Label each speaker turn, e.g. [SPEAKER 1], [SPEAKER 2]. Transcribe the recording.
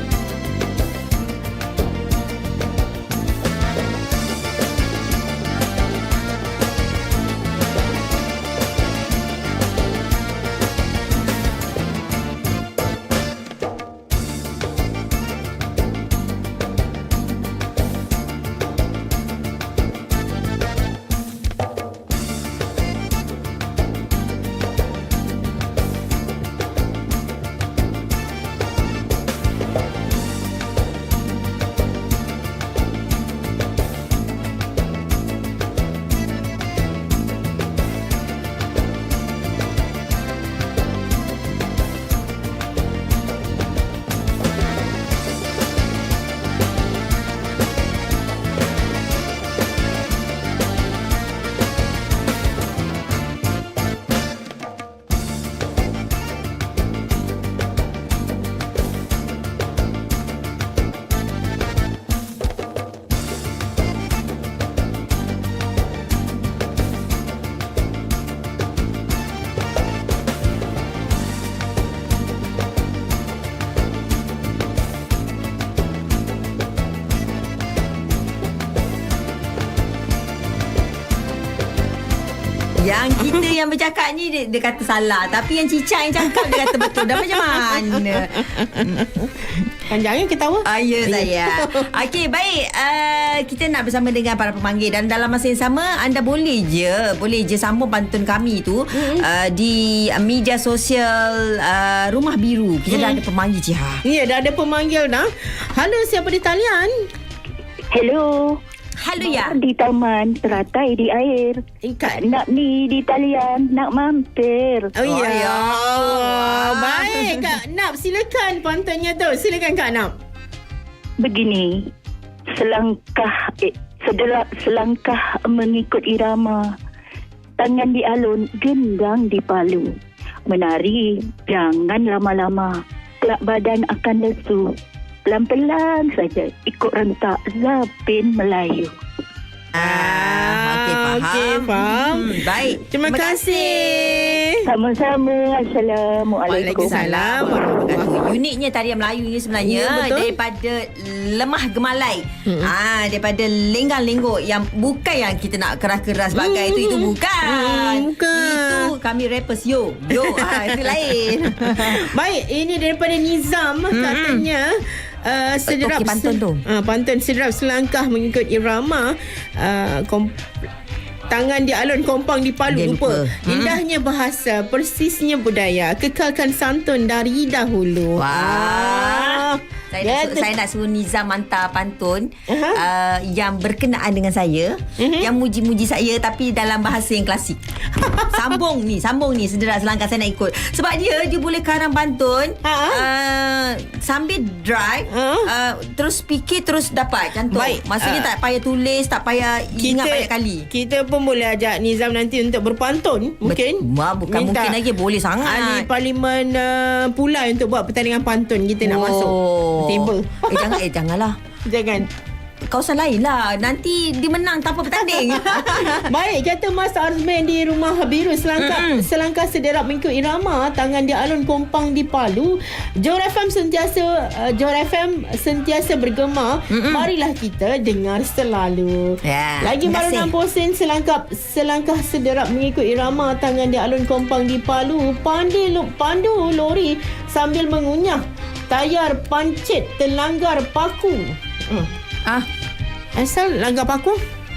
[SPEAKER 1] yang bercakap ni dia, dia kata salah. Tapi yang Cica yang cakap dia kata betul. Dah macam mana?
[SPEAKER 2] Kan jangan ketawa.
[SPEAKER 1] Ah, ya saya. Okey, baik. Uh, kita nak bersama dengan para pemanggil dan dalam masa yang sama anda boleh je, boleh je sambung pantun kami tu mm-hmm. uh, di media sosial uh, Rumah Biru. Kita mm. dah ada pemanggil Ciha.
[SPEAKER 2] Ya, dah ada pemanggil dah. Halo, siapa di talian?
[SPEAKER 3] Hello.
[SPEAKER 1] Halo ya.
[SPEAKER 3] Di taman teratai di air.
[SPEAKER 2] Ikat.
[SPEAKER 3] Nak ni di talian, nak mampir.
[SPEAKER 2] Oh,
[SPEAKER 1] Oh,
[SPEAKER 2] ya.
[SPEAKER 1] ya.
[SPEAKER 2] Baik, Kak Nap. Silakan pantunnya tu. Silakan, Kak Nap.
[SPEAKER 3] Begini, selangkah eh, sederak selangkah mengikut irama. Tangan di alun, gendang di palu. Menari, jangan lama-lama. Kelak badan akan lesu. Pelan-pelan saja ikut rentak Zapin Melayu.
[SPEAKER 1] Ah, okey faham.
[SPEAKER 2] Okey, faham.
[SPEAKER 1] Hmm, baik.
[SPEAKER 2] Terima, kasih.
[SPEAKER 3] Sama-sama. Assalamualaikum.
[SPEAKER 2] Waalaikumsalam.
[SPEAKER 1] Uniknya tarian Melayu ni sebenarnya
[SPEAKER 2] Ya, betul.
[SPEAKER 1] daripada lemah gemalai. Hmm. Ah daripada lenggang lenggok yang bukan yang kita nak keras-keras bagai
[SPEAKER 2] Hmm.
[SPEAKER 1] itu itu bukan.
[SPEAKER 2] Hmm, bukan.
[SPEAKER 1] Itu kami rappers yo. Yo ah itu lain.
[SPEAKER 2] Baik, ini daripada Nizam katanya uh, sederap
[SPEAKER 1] pantun tu.
[SPEAKER 2] Uh, pantun sederap selangkah mengikut irama uh, kom- Tangan di alun kompang di Palu
[SPEAKER 1] Dia
[SPEAKER 2] lupa.
[SPEAKER 1] lupa. Hmm.
[SPEAKER 2] Indahnya bahasa, persisnya budaya, kekalkan santun dari dahulu.
[SPEAKER 1] Wah.
[SPEAKER 2] Ah.
[SPEAKER 1] Saya
[SPEAKER 2] Ya,
[SPEAKER 1] nak, saya nak suruh Nizam hantar pantun
[SPEAKER 2] Aha.
[SPEAKER 1] uh, yang berkenaan dengan saya,
[SPEAKER 2] Mhm.
[SPEAKER 1] yang muji-muji saya tapi dalam bahasa yang klasik. sambung ni, sambung ni sederak selangkah saya nak ikut. Sebab dia dia boleh karang pantun
[SPEAKER 2] Ha.
[SPEAKER 1] uh, sambil drive
[SPEAKER 2] Ha.
[SPEAKER 1] uh, terus fikir terus dapat cantik.
[SPEAKER 2] Baik.
[SPEAKER 1] Maksudnya
[SPEAKER 2] Ah.
[SPEAKER 1] tak payah tulis, tak payah ingat banyak kali.
[SPEAKER 2] Kita pun boleh ajak Nizam nanti untuk berpantun. Mungkin.
[SPEAKER 1] Wah, bukan mungkin lagi, boleh sangat.
[SPEAKER 2] Ahli Parlimen uh, Pulai untuk buat pertandingan pantun. Kita nak masuk. Tiba.
[SPEAKER 1] Eh jangan eh janganlah.
[SPEAKER 2] Jangan.
[SPEAKER 1] Kawasan lain lah Nanti dia menang tanpa bertanding
[SPEAKER 2] Baik, kata Mas Arzman di rumah biru selangkah
[SPEAKER 1] Mm-mm.
[SPEAKER 2] selangkah sederap mengikut irama tangan di alun kompang di Palu. Jor FM sentiasa uh, Jor FM sentiasa bergema.
[SPEAKER 1] Mm-mm.
[SPEAKER 2] Marilah kita dengar selalu.
[SPEAKER 1] Ya,
[SPEAKER 2] Lagi baru. 60 sen selangkah selangkah sederap mengikut irama tangan di alun kompang di Palu. Pandai lu, pandu lori sambil mengunyah tayar pancit terlanggar paku. Hmm.
[SPEAKER 1] Ah,
[SPEAKER 2] Asal langgar paku?